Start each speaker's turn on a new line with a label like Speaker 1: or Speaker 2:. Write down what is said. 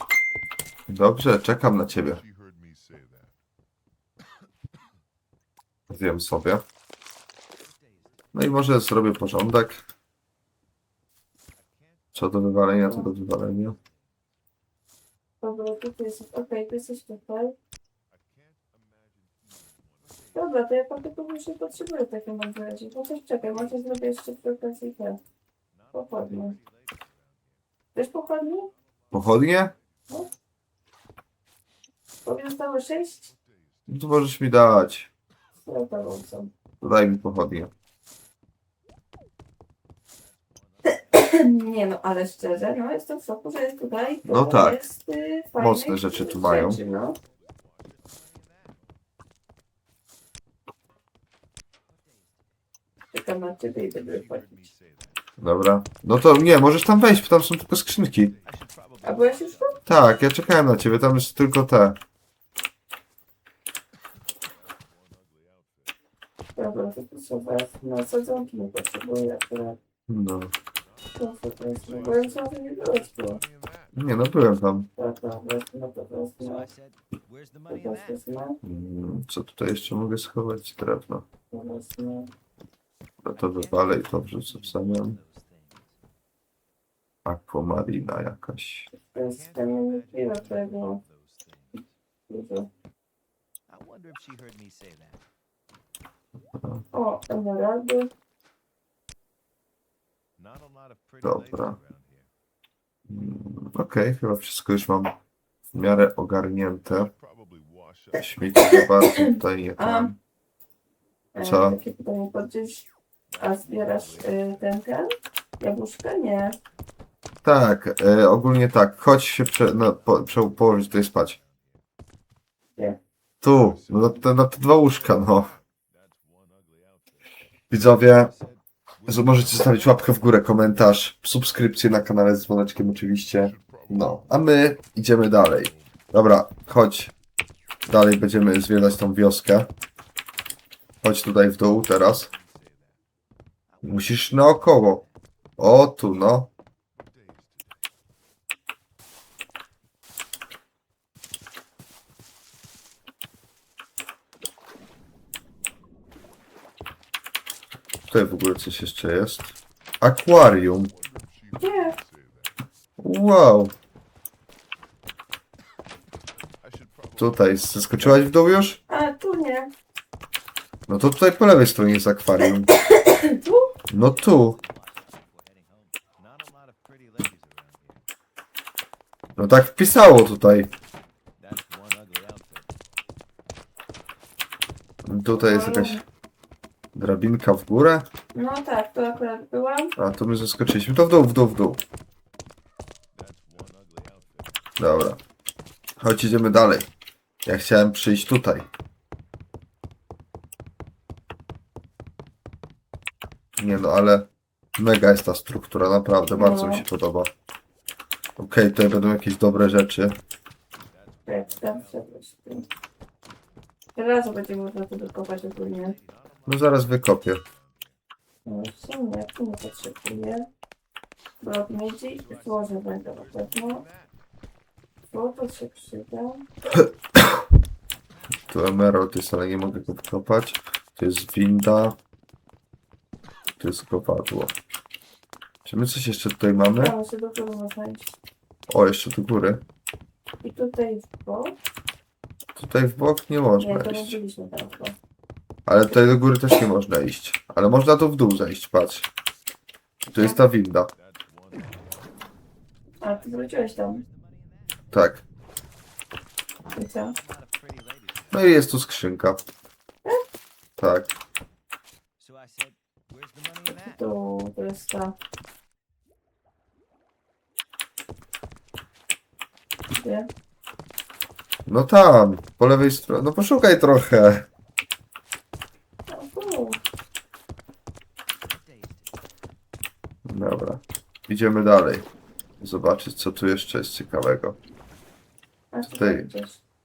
Speaker 1: Dobrze, czekam na ciebie. Zjem sobie. No i może zrobię porządek. Co do wywalenia, to do wywalenia.
Speaker 2: Dobra, tutaj jest, okej, ty jesteś tutaj. Dobra, to ja pan tylko już nie potrzebuję w takim razie. Chociaż czekaj, może zrobię jeszcze przy okazji te pochodnie. Wiesz pochodni?
Speaker 1: Pochodnie?
Speaker 2: Bo mi zostało sześć.
Speaker 1: No to możesz mi dać.
Speaker 2: No to są.
Speaker 1: Daj mi pochodnie.
Speaker 2: Nie no, ale szczerze, no jestem w szoku, że jest tutaj.
Speaker 1: No
Speaker 2: bo
Speaker 1: tak.
Speaker 2: Jest, y, fajnych
Speaker 1: Mocne rzeczy tu mają.
Speaker 2: No. Czekam na ciebie i będę.
Speaker 1: Dobra. No to nie, możesz tam wejść, bo tam są tylko skrzynki.
Speaker 2: A byłeś już tu?
Speaker 1: Tak, ja czekałem na ciebie, tam jest tylko te.
Speaker 2: Dobra, to są teraz na sadzonki nie potrzebuję akurat.
Speaker 1: No.
Speaker 2: To co to jest? Bo ja myślałam, że nie byłeś.
Speaker 1: Nie, no byłem tam.
Speaker 2: To
Speaker 3: So
Speaker 2: wezmę.
Speaker 3: I said, where's the money
Speaker 2: To
Speaker 3: in that?
Speaker 2: wezmę.
Speaker 1: Mm, Co tutaj jeszcze mogę schować? Drewno.
Speaker 2: To wezmę.
Speaker 1: No to wywalę i to wrzucę w zamian. Aquamarina jakaś.
Speaker 2: To jest kamienny tego.
Speaker 3: I wonder if she heard me say that.
Speaker 2: O, emeraldy.
Speaker 1: Dobra. Mm, Okej, chyba wszystko już mam w miarę ogarnięte. Śmieci nie bardzo tutaj nie
Speaker 2: A,
Speaker 1: tam.
Speaker 2: E,
Speaker 1: Co?
Speaker 2: Takie pytanie podgdzieś. A zbierasz y, ten, ten? Jabłuszka? Nie.
Speaker 1: Tak, e, ogólnie tak. Chodź się prze, no, po, prze, położyć tutaj spać.
Speaker 2: Gdzie?
Speaker 1: Tu, no, na, te, na te dwa łóżka, no. Widzowie, Możecie zostawić łapkę w górę, komentarz, subskrypcję na kanale z dzwoneczkiem oczywiście. No, a my idziemy dalej. Dobra, chodź. Dalej będziemy zwiedzać tą wioskę. Chodź tutaj w dół teraz. Musisz naokoło. O, tu no. Tutaj w ogóle coś jeszcze jest. Akwarium.
Speaker 2: Nie.
Speaker 1: Wow. Tutaj, zeskoczyłaś w dół już?
Speaker 2: A, tu nie.
Speaker 1: No to tutaj po lewej stronie jest akwarium.
Speaker 2: Tu?
Speaker 1: No tu. No tak wpisało tutaj. Tutaj jest jakaś drabinka w górę.
Speaker 2: No tak, tu akurat byłam.
Speaker 1: A tu my zeskoczyliśmy. To w dół, w dół, w dół. Dobra. Chodź, idziemy dalej. Ja chciałem przyjść tutaj. Nie no, ale mega jest ta struktura, naprawdę, bardzo mi się podoba. Okej, tutaj będą jakieś dobre rzeczy.
Speaker 2: Tak, tam. Teraz będzie można dokopać ogólnie.
Speaker 1: No zaraz wykopię.
Speaker 2: No w sumie, tu nie potrzebuję. Blok miedzi i złożę będę na pewno. Złoto się przyda.
Speaker 1: Tu emerald jest, ale nie mogę go wykopać. Tu jest winda. Tu jest kowadło. Czy my coś jeszcze tutaj mamy?
Speaker 2: A, muszę do iść.
Speaker 1: O, jeszcze do góry.
Speaker 2: I tutaj w bok.
Speaker 1: Tutaj w bok nie
Speaker 2: Nie,
Speaker 1: można
Speaker 2: to nie
Speaker 1: iść.
Speaker 2: byliśmy tam w bok.
Speaker 1: Ale tutaj do góry też nie można iść. Ale można tu w dół zejść, patrz. Tu jest ta winda.
Speaker 2: A, ty wróciłeś tam.
Speaker 1: Tak.
Speaker 2: I co?
Speaker 1: No i jest tu skrzynka. Tak.
Speaker 2: Tu, to jest ta. Gdzie?
Speaker 1: No tam, po lewej stronie. No poszukaj trochę.
Speaker 2: O, tu.
Speaker 1: Dobra. Idziemy dalej. Zobaczyć, co tu jeszcze jest ciekawego. Tutaj.